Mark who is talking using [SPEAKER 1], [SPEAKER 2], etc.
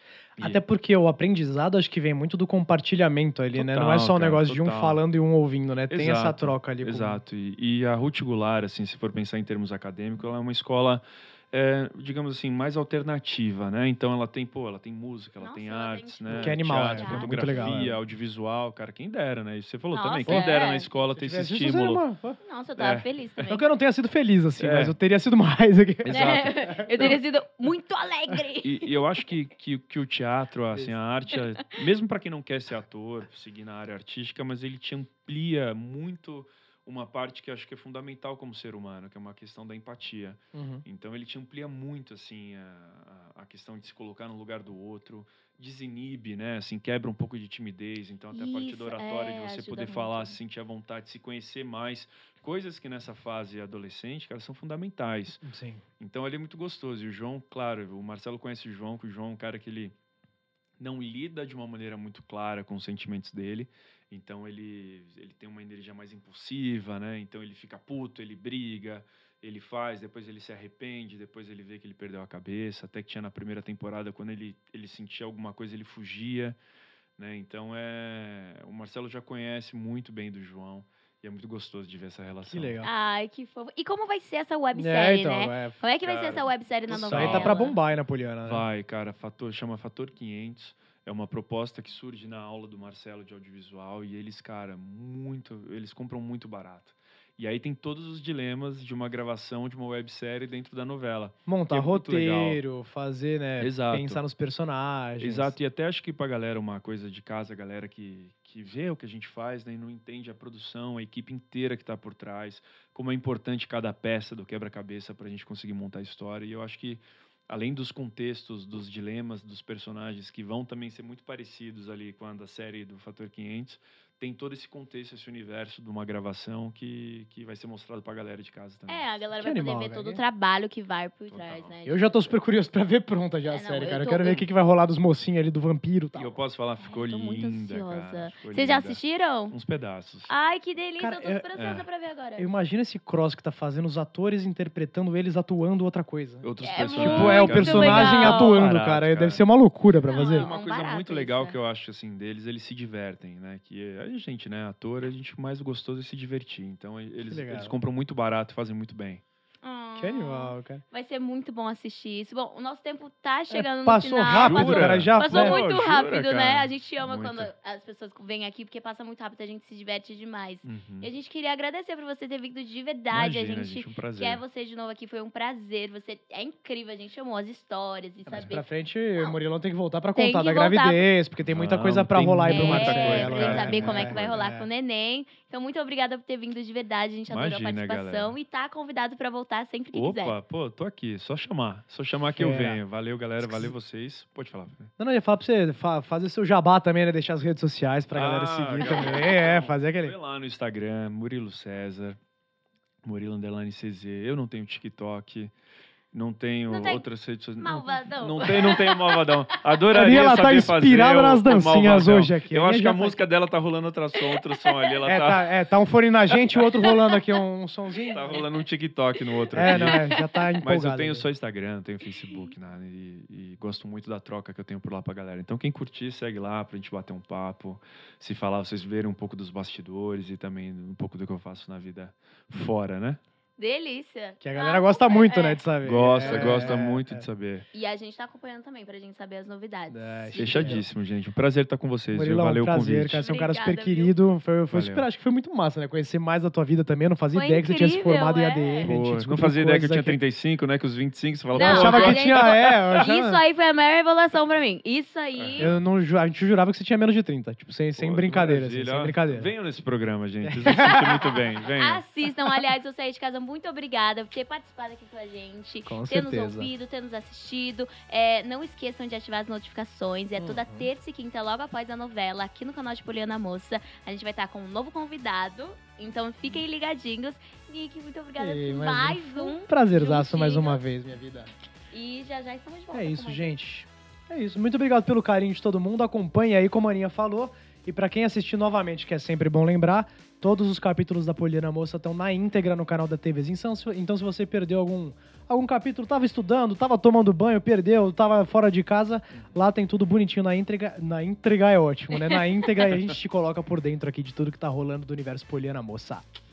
[SPEAKER 1] E-
[SPEAKER 2] Até porque o aprendizado acho que vem muito do compartilhamento ali, né? Não é
[SPEAKER 1] Total,
[SPEAKER 2] só um
[SPEAKER 1] cara,
[SPEAKER 2] negócio de um
[SPEAKER 1] total.
[SPEAKER 2] falando e um ouvindo, né? Tem essa
[SPEAKER 1] Exato,
[SPEAKER 2] troca ali. com-
[SPEAKER 1] Exato. E, e a Ruth Goulart, assim, se for pensar em termos acadêmicos, ela é uma escola, eh, digamos assim, mais alternativa, né? Então ela tem, pô, ela tem música, ela
[SPEAKER 3] Nossa,
[SPEAKER 1] tem
[SPEAKER 3] ela tem
[SPEAKER 1] artes, né?
[SPEAKER 2] Que animal,
[SPEAKER 1] teatro,
[SPEAKER 3] é, muito
[SPEAKER 1] fotografia,
[SPEAKER 2] legal, é.
[SPEAKER 1] audiovisual, cara, quem dera, né? Isso você falou também,
[SPEAKER 3] Nossa,
[SPEAKER 1] quem dera
[SPEAKER 3] é.
[SPEAKER 1] na escola
[SPEAKER 2] Se
[SPEAKER 1] ter esse
[SPEAKER 2] tivesse isso, eu seria
[SPEAKER 1] estímulo.
[SPEAKER 2] uma-
[SPEAKER 3] Nossa, eu tava
[SPEAKER 1] É.
[SPEAKER 3] feliz também. Né?
[SPEAKER 2] Não que eu não tenha sido feliz, assim,
[SPEAKER 1] É.
[SPEAKER 2] mas eu teria sido mais aqui.
[SPEAKER 1] Exato.
[SPEAKER 3] Eu teria sido muito alegre.
[SPEAKER 1] E, e eu acho que, que, que o teatro, assim, a arte, é- mesmo para quem não quer ser ator, seguir na área artística, mas ele te amplia muito uma parte que eu acho que é fundamental como ser humano, que é uma questão da empatia.
[SPEAKER 2] Uhum.
[SPEAKER 1] Então ele te amplia muito assim a, a- a questão de se colocar no lugar do outro, desinibe, né? Assim quebra um pouco de timidez. Então até a parte
[SPEAKER 3] Isso,
[SPEAKER 1] do oratório
[SPEAKER 3] é,
[SPEAKER 1] de você
[SPEAKER 3] ajuda
[SPEAKER 1] poder
[SPEAKER 3] muito,
[SPEAKER 1] falar,
[SPEAKER 3] né?
[SPEAKER 1] se sentir à vontade, se conhecer mais, coisas que nessa fase adolescente, cara, são fundamentais.
[SPEAKER 2] Sim.
[SPEAKER 1] Então ele é muito gostoso. E o João, claro, o Marcelo conhece o João, que o João é um cara que ele não lida de uma maneira muito clara com os sentimentos dele. Então ele, ele tem uma energia mais impulsiva, né? Então ele fica puto, ele briga, ele faz, depois ele se arrepende, depois ele vê que ele perdeu a cabeça, até que tinha na primeira temporada, quando ele, ele sentia alguma coisa, ele fugia. Né? Então é. O Marcelo já conhece muito bem do João. E é muito gostoso de ver essa relação.
[SPEAKER 2] Que legal.
[SPEAKER 3] Ai, que fofo. E como vai ser essa websérie, né?
[SPEAKER 2] é,
[SPEAKER 3] Como é que vai ser
[SPEAKER 1] então, Cara,
[SPEAKER 3] essa websérie na
[SPEAKER 1] isso aí
[SPEAKER 2] Isso
[SPEAKER 3] novela?
[SPEAKER 2] aí tá pra bombar, hein, na Poliana, né?
[SPEAKER 1] Vai, cara, fator, chama Fator 500. É uma proposta que surge na aula do Marcelo de audiovisual e eles, cara, muito, eles compram muito barato. E aí tem todos os dilemas de uma gravação de uma websérie dentro da novela. que
[SPEAKER 2] Montar
[SPEAKER 1] é muito legal.
[SPEAKER 2] roteiro, fazer, né?
[SPEAKER 1] Exato.
[SPEAKER 2] Pensar nos personagens.
[SPEAKER 1] Exato, e até acho que pra galera uma coisa de casa, a galera que, que vê o que a gente faz né, e não entende a produção, a equipe inteira que está por trás, como é importante cada peça do quebra-cabeça para a gente conseguir montar a história. E eu acho que, além dos contextos, dos dilemas dos personagens, que vão também ser muito parecidos ali com a da série do Fator 500, tem todo esse contexto, esse universo de uma gravação que, que vai ser mostrado para a galera de casa também.
[SPEAKER 3] É, a galera
[SPEAKER 2] Que
[SPEAKER 3] vai
[SPEAKER 2] animal,
[SPEAKER 3] poder ver
[SPEAKER 2] velho.
[SPEAKER 3] todo o trabalho que vai por trás, né?
[SPEAKER 2] Eu já tô super curioso pra ver pronta já a
[SPEAKER 3] É, não,
[SPEAKER 2] série,
[SPEAKER 3] eu
[SPEAKER 2] cara. Eu,
[SPEAKER 3] tô
[SPEAKER 2] quero ver o
[SPEAKER 3] bem-
[SPEAKER 2] que, que vai rolar dos mocinhos ali, do vampiro e tal.
[SPEAKER 1] E eu posso falar, ficou
[SPEAKER 3] muito
[SPEAKER 1] linda,
[SPEAKER 3] ansiosa.
[SPEAKER 1] cara. ficou
[SPEAKER 3] Vocês já
[SPEAKER 1] linda.
[SPEAKER 3] assistiram?
[SPEAKER 1] Uns pedaços.
[SPEAKER 3] Ai, que delícia,
[SPEAKER 2] Cara,
[SPEAKER 3] eu tô super
[SPEAKER 1] é-
[SPEAKER 3] ansiosa
[SPEAKER 1] é.
[SPEAKER 3] pra ver agora.
[SPEAKER 2] Eu imagino esse cross que tá fazendo os atores interpretando eles atuando outra coisa.
[SPEAKER 1] Outros
[SPEAKER 2] Tipo,
[SPEAKER 1] personagens.
[SPEAKER 2] é o
[SPEAKER 1] cara.
[SPEAKER 2] personagem atuando, cara. Deve ser uma loucura pra
[SPEAKER 3] é um
[SPEAKER 2] fazer.
[SPEAKER 1] Uma coisa muito legal que eu acho assim deles, eles se divertem, né? Que a gente, né, ator, a gente mais gostoso é se divertir. Então e- eles,
[SPEAKER 2] legal.
[SPEAKER 1] eles compram muito barato e fazem muito bem.
[SPEAKER 2] Que animal, cara.
[SPEAKER 3] Ah, Vai ser muito bom assistir isso. Bom, o nosso tempo tá chegando
[SPEAKER 2] passou
[SPEAKER 3] no final.
[SPEAKER 2] rápido, cara, já
[SPEAKER 3] Passou
[SPEAKER 2] foi.
[SPEAKER 3] muito
[SPEAKER 2] Jura,
[SPEAKER 3] rápido, né?
[SPEAKER 2] cara?
[SPEAKER 3] A gente ama
[SPEAKER 2] Muito.
[SPEAKER 3] quando as pessoas vêm aqui, porque passa muito rápido, a gente se diverte demais. E a gente queria agradecer por você ter vindo de Uhum. verdade.
[SPEAKER 1] Uhum. Imagina,
[SPEAKER 3] a gente,
[SPEAKER 1] gente, um prazer.
[SPEAKER 3] quer você de novo aqui, foi um prazer. Você é incrível, a gente amou as histórias e saber.
[SPEAKER 2] É, Ah,
[SPEAKER 3] Ah,
[SPEAKER 2] Pra frente, o Murilão tem que voltar pra
[SPEAKER 3] Tem
[SPEAKER 2] contar
[SPEAKER 3] que
[SPEAKER 2] da
[SPEAKER 3] voltar.
[SPEAKER 2] gravidez, porque tem muita coisa pra rolar aí pro né?
[SPEAKER 3] é,
[SPEAKER 2] Marcelo.
[SPEAKER 3] pra gente saber como é que vai rolar com o neném. Então, muito obrigada por ter vindo de verdade. A gente adorou
[SPEAKER 1] Imagina,
[SPEAKER 3] a participação e tá convidado pra voltar sempre que quiser.
[SPEAKER 1] Opa, pô, tô aqui, só chamar. Só chamar que eu
[SPEAKER 2] Fera.
[SPEAKER 1] venho. Valeu, galera, valeu vocês. Pode falar. né?
[SPEAKER 2] Não, não, eu ia falar pra você fa- fazer seu jabá também, né? Deixar as redes sociais pra galera
[SPEAKER 1] Ah,
[SPEAKER 2] seguir
[SPEAKER 1] cara.
[SPEAKER 2] também. É, fazer aquele.
[SPEAKER 1] Foi lá no Instagram, Murilo César, Murilo Underline CZ. Eu não tenho TikTok, não tenho
[SPEAKER 3] Não tem
[SPEAKER 1] outras redes sociais. não-
[SPEAKER 3] Malvadão.
[SPEAKER 1] Não tem, não tem o Malvadão.
[SPEAKER 2] Ari,
[SPEAKER 1] Adoraria
[SPEAKER 2] ela tá
[SPEAKER 1] saber
[SPEAKER 2] inspirada
[SPEAKER 1] fazer o-
[SPEAKER 2] nas
[SPEAKER 1] o
[SPEAKER 2] dancinhas
[SPEAKER 1] Malvadão.
[SPEAKER 2] hoje aqui.
[SPEAKER 1] Eu
[SPEAKER 2] Ari
[SPEAKER 1] acho que
[SPEAKER 2] já
[SPEAKER 1] a
[SPEAKER 2] tá-
[SPEAKER 1] música dela tá rolando outra som, outro som ali. Ela
[SPEAKER 2] É,
[SPEAKER 1] tá,
[SPEAKER 2] tá, é, tá um fone na gente e o outro rolando aqui um, um somzinho.
[SPEAKER 1] tá rolando um TikTok no outro
[SPEAKER 2] É,
[SPEAKER 1] aqui.
[SPEAKER 2] não, é, já tá
[SPEAKER 1] Mas eu
[SPEAKER 2] empolgado,
[SPEAKER 1] tenho
[SPEAKER 2] né?
[SPEAKER 1] só Instagram, tenho Facebook, nada. E, e gosto muito da troca que eu tenho por lá pra galera. Então quem curtir, segue lá pra gente bater um papo. Se falar, vocês verem um pouco dos bastidores e também um pouco do que eu faço na vida fora, né?
[SPEAKER 3] Delícia. Tá
[SPEAKER 2] Que a galera gosta
[SPEAKER 3] Ah,
[SPEAKER 2] muito, né, de saber.
[SPEAKER 1] Gosta,
[SPEAKER 2] É,
[SPEAKER 1] gosta
[SPEAKER 2] é,
[SPEAKER 1] muito de saber.
[SPEAKER 3] E a gente tá acompanhando também pra gente saber as novidades.
[SPEAKER 2] É,
[SPEAKER 1] Fechadíssimo, gente. Um prazer estar com vocês. viu?
[SPEAKER 2] Murilão,
[SPEAKER 1] Valeu
[SPEAKER 2] um prazer,
[SPEAKER 1] o convite.
[SPEAKER 2] cara. Você é um cara super
[SPEAKER 3] Obrigada,
[SPEAKER 2] querido. Foi, foi
[SPEAKER 1] Valeu.
[SPEAKER 2] super, acho que foi muito massa, né? Conhecer mais da tua vida também. Eu não fazia
[SPEAKER 3] Foi
[SPEAKER 2] ideia que você tinha se
[SPEAKER 3] incrível,
[SPEAKER 2] formado em
[SPEAKER 3] é.
[SPEAKER 2] ADM. a gente
[SPEAKER 1] Pô, não
[SPEAKER 2] descobriu
[SPEAKER 1] fazia ideia que eu
[SPEAKER 2] coisas
[SPEAKER 1] tinha
[SPEAKER 2] aqui.
[SPEAKER 1] 35, né? Que os 25 você falava.
[SPEAKER 2] Não,
[SPEAKER 1] pô,
[SPEAKER 2] achava
[SPEAKER 1] agora-
[SPEAKER 2] que tinha- é, eu achava-
[SPEAKER 3] Isso aí foi a maior revelação pra mim. Isso aí.
[SPEAKER 2] Eu não, ju- a gente jurava que você tinha menos de 30, tipo, sem, sem brincadeira, assim,
[SPEAKER 1] Maravilha,
[SPEAKER 2] sem
[SPEAKER 1] ó.
[SPEAKER 2] brincadeira.
[SPEAKER 1] Venham nesse programa, gente. Vocês vão se sentir muito bem.
[SPEAKER 2] Ah,
[SPEAKER 1] Venham.
[SPEAKER 3] Assistam, aliás, eu saí de casa muito obrigada por ter participado aqui com a gente,
[SPEAKER 1] Com
[SPEAKER 3] ter nos
[SPEAKER 1] certeza.
[SPEAKER 3] ouvido, ter nos assistido. É, não esqueçam de ativar as notificações. É
[SPEAKER 2] Uhum.
[SPEAKER 3] toda terça e quinta, logo após a novela, aqui no canal de Poliana Moça. A gente vai estar com um novo convidado. Então fiquem ligadinhos. Nick, muito obrigada
[SPEAKER 2] E
[SPEAKER 3] por
[SPEAKER 2] mais um-
[SPEAKER 3] mais um.
[SPEAKER 2] Prazerzaço mais uma vez, minha vida.
[SPEAKER 3] E já já estamos de volta. um.
[SPEAKER 2] É isso, gente. É isso. Muito obrigado pelo carinho de todo mundo. Acompanhe aí, como a Aninha falou. E pra quem assistir novamente, que é sempre bom lembrar, todos os capítulos da Poliana Moça estão na íntegra no canal da TVzinho. Então, se- Então, se você perdeu algum, algum capítulo, tava estudando, tava tomando banho, perdeu, tava fora de casa, lá tem tudo bonitinho na íntegra. Na íntegra é ótimo, né? Na íntegra a gente te coloca por dentro aqui de tudo que tá rolando do universo Poliana Moça.